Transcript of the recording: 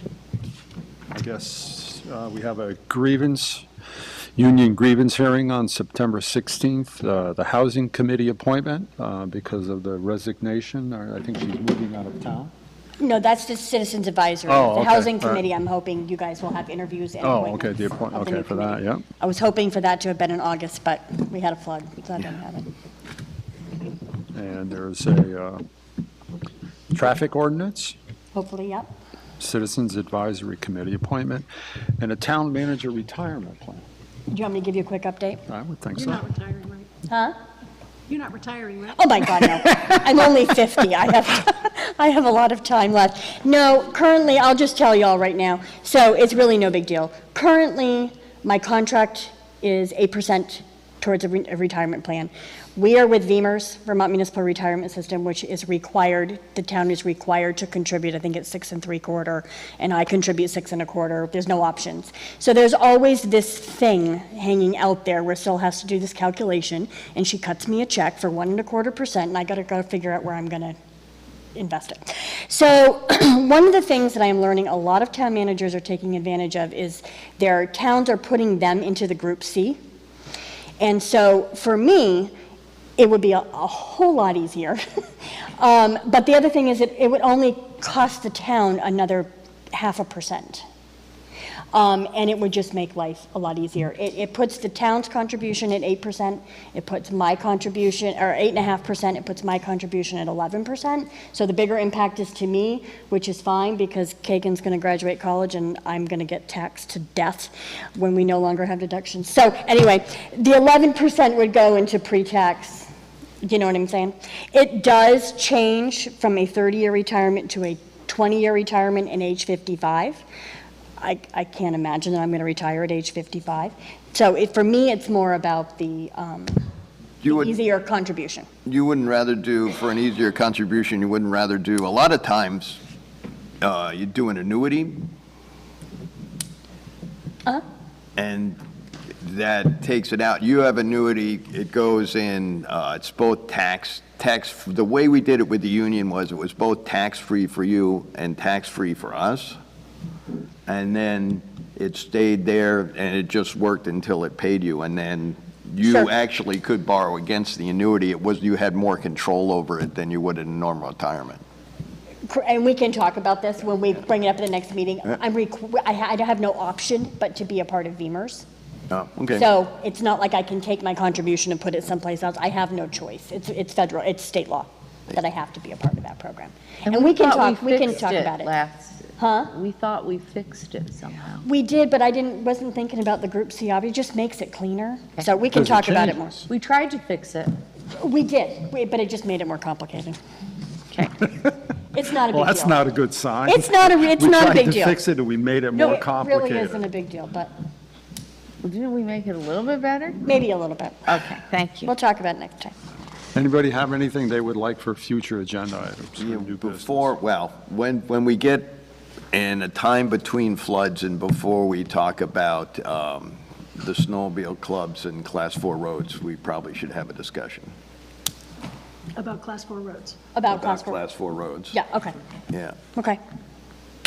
I guess uh, we have a grievance, union grievance hearing on September 16th, uh, the Housing Committee appointment uh, because of the resignation, or I think she's moving out of town. No, that's just Citizens Advisory. Oh, The okay, Housing all right. Committee, I'm hoping you guys will have interviews and Oh, okay, appointments the appoint- of the okay, new for that, committee. yeah. I was hoping for that to have been in August, but we had a flood, so I didn't have it. And there's a uh, traffic ordinance, Hopefully, yep. Citizens Advisory Committee appointment, and a town manager retirement plan. Do you want me to give you a quick update? I would think You're so. not retiring, right? Huh? You're not retiring, right? Oh, my God, no. I'm only 50. I have, I have a lot of time left. No, currently, I'll just tell y'all right now, so it's really no big deal. Currently, my contract is 8% towards a re- a retirement plan. We are with VEMR's, Vermont Municipal Retirement System, which is required, the town is required to contribute, I think it's six and three quarter, and I contribute six and a quarter, there's no options. So there's always this thing hanging out there where Sil has to do this calculation, and she cuts me a check for one and a quarter percent, and I gotta go figure out where I'm gonna invest it. So one of the things that I'm learning a lot of town managers are taking advantage of is their towns are putting them into the group C. And so for me, it would be a, a whole lot easier. um, but the other thing is that it would only cost the town another half a percent. Um, and it would just make life a lot easier. It, it puts the town's contribution at eight percent, it puts my contribution, or eight and a half percent, it puts my contribution at eleven percent. So the bigger impact is to me, which is fine, because Kagan's gonna graduate college and I'm gonna get taxed to death when we no longer have deductions. So anyway, the eleven percent would go into pre-tax, you know what I'm saying? It does change from a thirty-year retirement to a twenty-year retirement and age fifty-five. I, I can't imagine that I'm going to retire at age 55. So it, for me, it's more about the um, You would, easier contribution. you wouldn't rather do, for an easier contribution, you wouldn't rather do, a lot of times, uh, you do an annuity. And that takes it out. You have annuity, it goes in, uh, it's both tax, tax, the way we did it with the union was it was both tax-free for you and tax-free for us. And then it stayed there and it just worked until it paid you. And then you Sure. actually could borrow against the annuity. It was, you had more control over it than you would in a normal retirement. Cor- And we can talk about this when we bring it up at the next meeting. I'm, requ- I ha- I have no option but to be a part of VEMR's. Oh, okay. So it's not like I can take my contribution and put it someplace else. I have no choice. It's, it's federal, it's state law that I have to be a part of that program. And we can thought talk, we can fixed talk about it. last- Huh? We thought we fixed it somehow. We did, but I didn't, wasn't thinking about the group C, obvi- it just makes it cleaner. So we can talk about it more. We tried to fix it. We did, we- but it just made it more complicated. Okay. It's not a big deal. Well, that's not a good sign. It's not a, it's not a big We tried deal. to fix it, and we made it more No, it really isn't a complicated. big deal, but Well, Didn't we make it a little bit better? maybe a little bit. Okay, thank you. We'll talk about it next time. Anybody have anything they would like for future agenda items or Yeah, new business? Before, well, when, when we get in a time between floods and before we talk about um, the snowmobile clubs and class four roads, we probably should have a discussion. About class four roads. About class About four. class four roads. Yeah, okay, Yeah. okay.